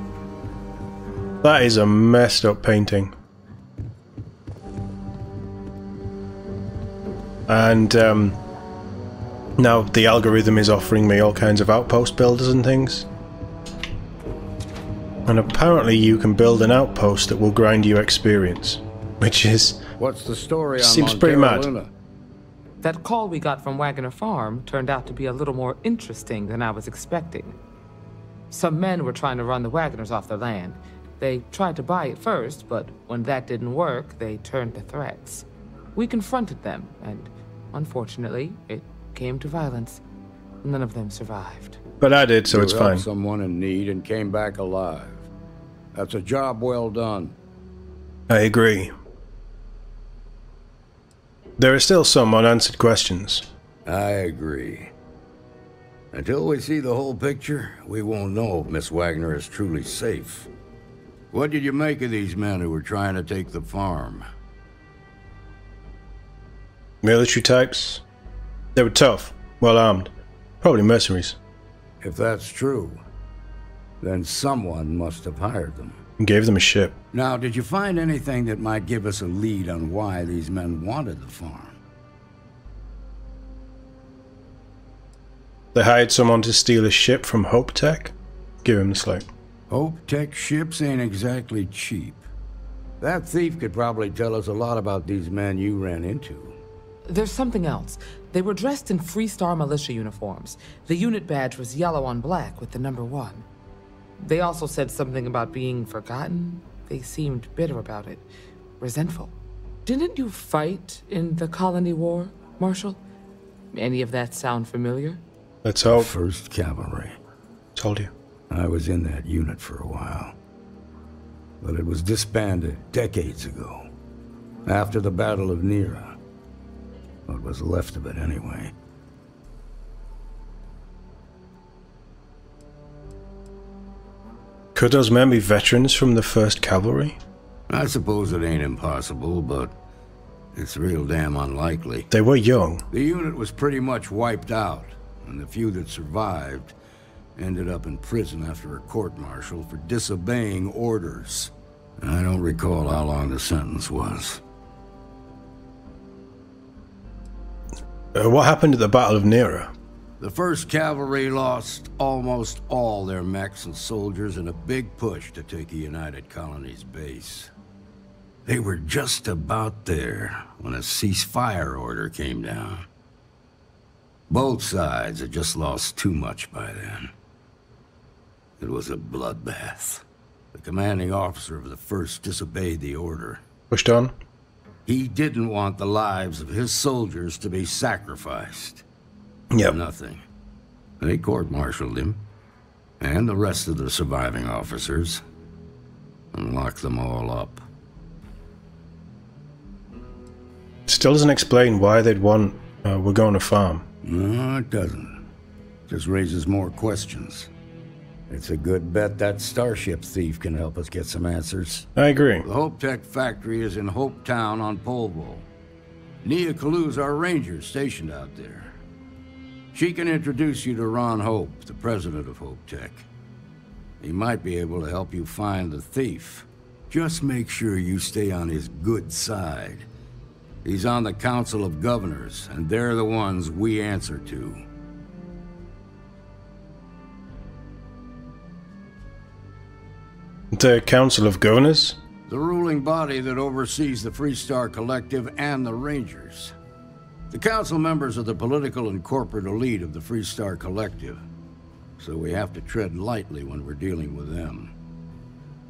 That is a messed up painting. And um, now the algorithm is offering me all kinds of outpost builders and things. And apparently you can build an outpost that will grind you experience, which is What's the story on Seems pretty mad. Luna? That call we got from Wagoner Farm turned out to be a little more interesting than I was expecting. Some men were trying to run the Wagoners off their land. They tried to buy it first, but when that didn't work, they turned to threats. We confronted them, and unfortunately, it came to violence. None of them survived. But I did, so You it's helped fine. someone in need and came back alive. That's a job well done. I agree. There are still some unanswered questions. I agree. Until we see the whole picture, we won't know if Miss Wagoner is truly safe. What did you make of these men who were trying to take the farm? Military types? They were tough, well armed. Probably mercenaries. If that's true, then someone must have hired them. And gave them a ship. Now, did you find anything that might give us a lead on why these men wanted the farm? They hired someone to steal a ship from Hope Tech? Give him the slate. Hope Tech ships ain't exactly cheap. That thief could probably tell us a lot about these men you ran into. There's something else. They were dressed in Freestar militia uniforms. The unit badge was yellow on black with the number one. They also said something about being forgotten. They seemed bitter about it, resentful. Didn't you fight in the Colony War, Marshal? Any of that sound familiar? Let's hope. First Cavalry. Told you. I was in that unit for a while. But it was disbanded decades ago. After the Battle of Niira. What was left of it, anyway. Could those men be veterans from the 1st Cavalry? I suppose it ain't impossible, but it's real damn unlikely. They were young. The unit was pretty much wiped out, and the few that survived ended up in prison after a court-martial for disobeying orders. I don't recall how long the sentence was. Uh, what happened at the Battle of Niira? The 1st Cavalry lost almost all their mechs and soldiers in a big push to take a United Colonies base. They were just about there when a ceasefire order came down. Both sides had just lost too much by then. It was a bloodbath. The commanding officer of the first disobeyed the order. Pushed on. He didn't want the lives of his soldiers to be sacrificed. Yep. Nothing. They court-martialed him, and the rest of the surviving officers, and locked them all up. Still doesn't explain why they'd want uh, we're going to farm. No, it doesn't. Just raises more questions. It's a good bet that starship thief can help us get some answers. I agree. The Hope Tech factory is in Hope Town on Polvo. Nia Kalu's our ranger stationed out there. She can introduce you to Ron Hope, the president of Hope Tech. He might be able to help you find the thief. Just make sure you stay on his good side. He's on the Council of Governors, and they're the ones we answer to. The Council of Governors? The ruling body that oversees the Freestar Collective and the Rangers. The council members are the political and corporate elite of the Freestar Collective, so we have to tread lightly when we're dealing with them.